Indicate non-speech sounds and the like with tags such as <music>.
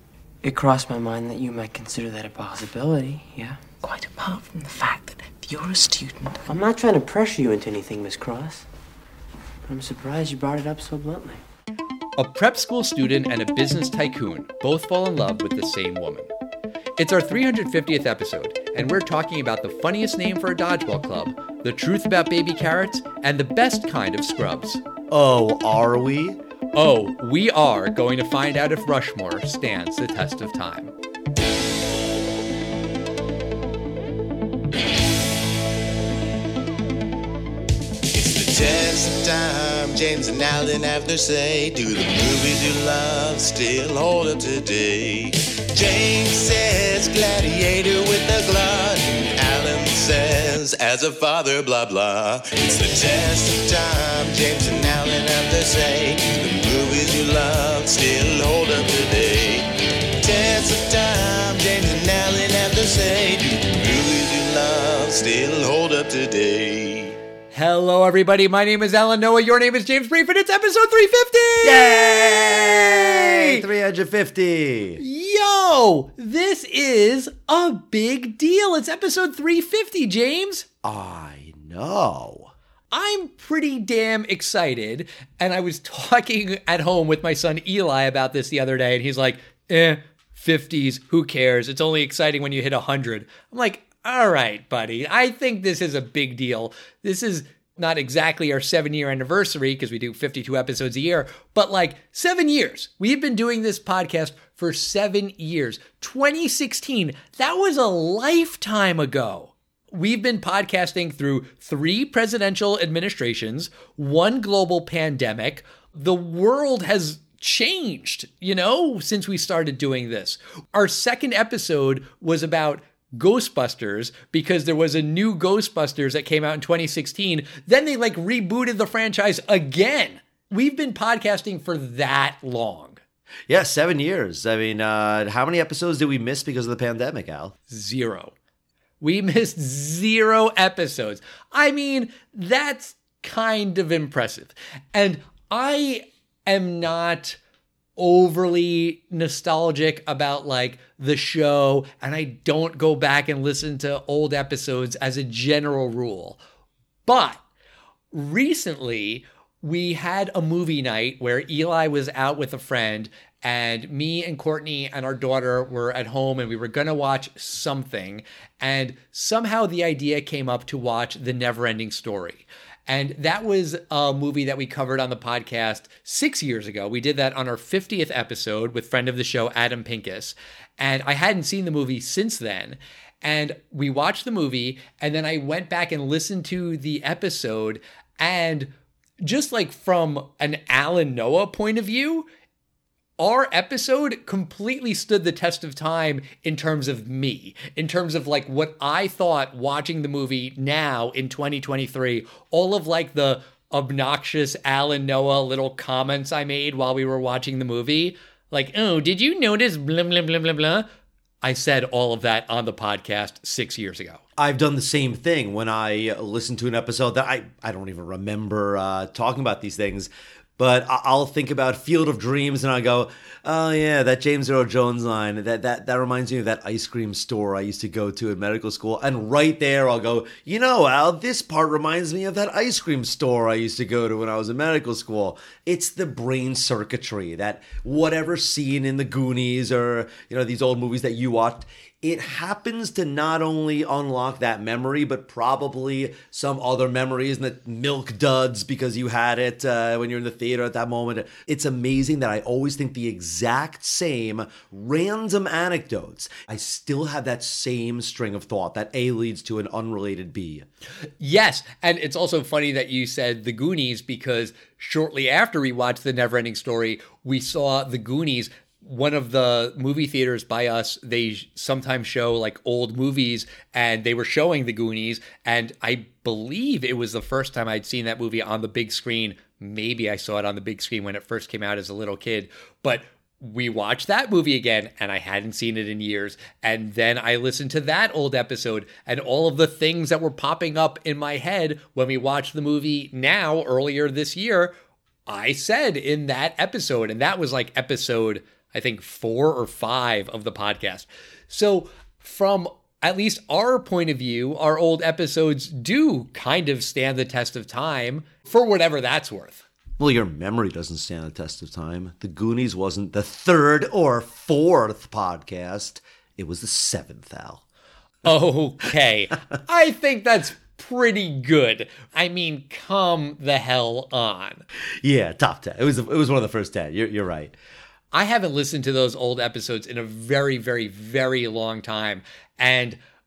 It crossed my mind that you might consider that a possibility, yeah? Quite apart from the fact that you're a student. I'm not trying to pressure you into anything, Miss Cross. But I'm surprised you brought it up so bluntly. A prep school student and a business tycoon both fall in love with the same woman. It's our 350th episode, and we're talking about the funniest name for a dodgeball club, the truth about baby carrots, and the best kind of scrubs. Oh, are we? Oh, we are going to find out if Rushmore stands the test of time. It's the test of time. James and Alan have their say. Do the movies you love still hold up today? James says gladiator with a glut. Says as a father, blah blah. It's the test of time. James and Alan have their say. The movies you love still hold up today? Test of time. James and Alan have their say. The movies you love still hold up today? Hello, everybody. My name is Alan Noah. Your name is James Brief, and it's episode 350! Yay! 350. Yo, this is a big deal. It's episode 350, James. I know. I'm pretty damn excited. And I was <laughs> talking at home with my son Eli about this the other day, and he's like, eh, 50s, who cares? It's only exciting when you hit 100. I'm like, all right, buddy, I think this is a big deal. This is not exactly our seven year anniversary because we do 52 episodes a year, but like seven years. We've been doing this podcast for seven years. 2016, that was a lifetime ago. We've been podcasting through three presidential administrations, one global pandemic. The world has changed, you know, since we started doing this. Our second episode was about Ghostbusters because there was a new Ghostbusters that came out in 2016. Then they like rebooted the franchise again. We've been podcasting for that long. Yeah, seven years. I mean, uh, how many episodes did we miss because of the pandemic, Al? Zero. We <laughs> missed zero episodes. I mean, that's kind of impressive. And I am not overly nostalgic about like the show and I don't go back and listen to old episodes as a general rule. But recently we had a movie night where Eli was out with a friend and me and Courtney and our daughter were at home and we were going to watch something and somehow the idea came up to watch The Neverending Story. And that was a movie that we covered on the podcast six years ago. We did that on our 50th episode with friend of the show, Adam Pincus. And I hadn't seen the movie since then. And we watched the movie, and then I went back and listened to the episode. And just like from an Alan Noah point of view, our episode completely stood the test of time in terms of me, in terms of like what I thought watching the movie now in 2023, all of like the obnoxious Alan Noah little comments I made while we were watching the movie. Like, oh, did you notice blah, blah, blah, blah, blah? I said all of that on the podcast six years ago. I've done the same thing when I listen to an episode that I, I don't even remember uh, talking about these things. But I'll think about Field of Dreams and I go, oh yeah, that James Earl Jones line. That that that reminds me of that ice cream store I used to go to in medical school. And right there, I'll go, you know, Al, this part reminds me of that ice cream store I used to go to when I was in medical school. It's the brain circuitry that whatever scene in the Goonies or you know these old movies that you watched it happens to not only unlock that memory, but probably some other memories and the milk duds because you had it uh, when you're in the theater at that moment. It's amazing that I always think the exact same random anecdotes. I still have that same string of thought that A leads to an unrelated B. Yes, and it's also funny that you said the Goonies because shortly after we watched the Neverending Story, we saw the Goonies. One of the movie theaters by us, they sometimes show like old movies, and they were showing the Goonies. And I believe it was the first time I'd seen that movie on the big screen. Maybe I saw it on the big screen when it first came out as a little kid, but we watched that movie again and I hadn't seen it in years. And then I listened to that old episode and all of the things that were popping up in my head when we watched the movie now earlier this year I said in that episode, and that was like episode, I think, four or five of the podcast. So, from at least our point of view, our old episodes do kind of stand the test of time for whatever that's worth. Well, your memory doesn't stand the test of time. The Goonies wasn't the third or fourth podcast, it was the seventh, Al. Okay. <laughs> I think that's pretty good. I mean, come the hell on. Yeah, top 10. It was, it was one of the first 10. You're, you're right. I haven't listened to those old episodes in a very, very, very long time. And